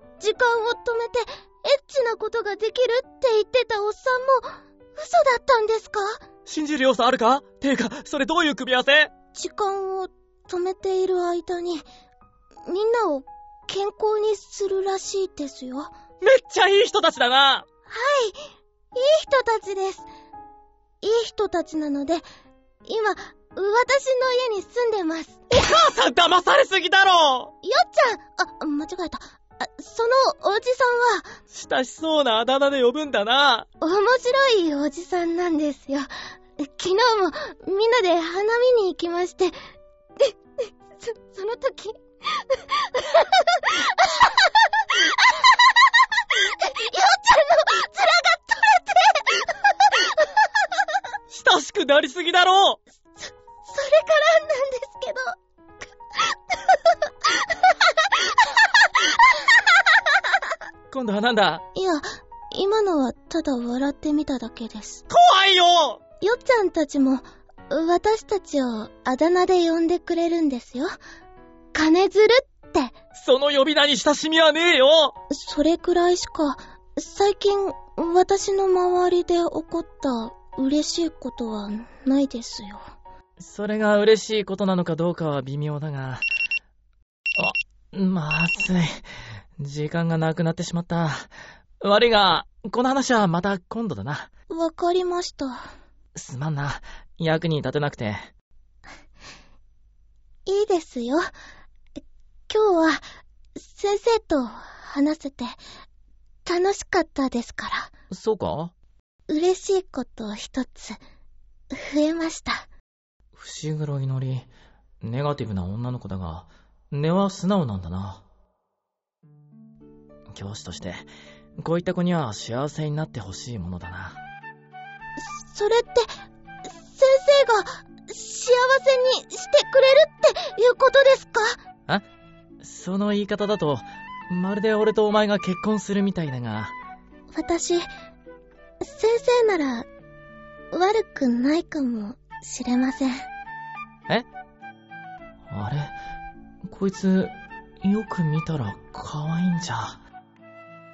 時間を止めてエッチなことができるって言ってたおっさんも、嘘だったんですか？信じる要素あるか？ていうか、それどういう組み合わせ？時間を止めている間に、みんなを健康にするらしいですよ。めっちゃいい人たちだな！はい、いい人たちです。いい人たちなので、今、私の家に住んでます。お母さん騙されすぎだろよっちゃんあ、間違えた。あそのおじさんは、親しそうなあだ名で呼ぶんだな。面白いおじさんなんですよ。昨日もみんなで花見に行きまして、そ、その時、よっちゃんの面が親しくなりすぎだろうそ、それからなんですけど。今度はなんだ？いや、今のはただ笑ってみただけです。怖いよよっちゃんたちも、私たちをあだ名で呼んでくれるんですよ。金ずるって。その呼び名に親しみはねえよそれくらいしか、最近、私の周りで起こった嬉しいことはないですよ。それが嬉しいことなのかどうかは微妙だが。あ、まずい。時間がなくなってしまった。悪いが、この話はまた今度だな。わかりました。すまんな。役に立てなくて。いいですよ。今日は、先生と話せて、楽しかったですから。そうか？嬉しいこと一つ、増えました。伏黒いのり、ネガティブな女の子だが、根は素直なんだな。教師として、こういった子には幸せになってほしいものだな。それって、先生が幸せにしてくれるっていうことですか？その言い方だと、まるで俺とお前が結婚するみたいだが、私、先生なら、悪くないかもしれません。あれ？こいつ、よく見たら可愛いんじゃ。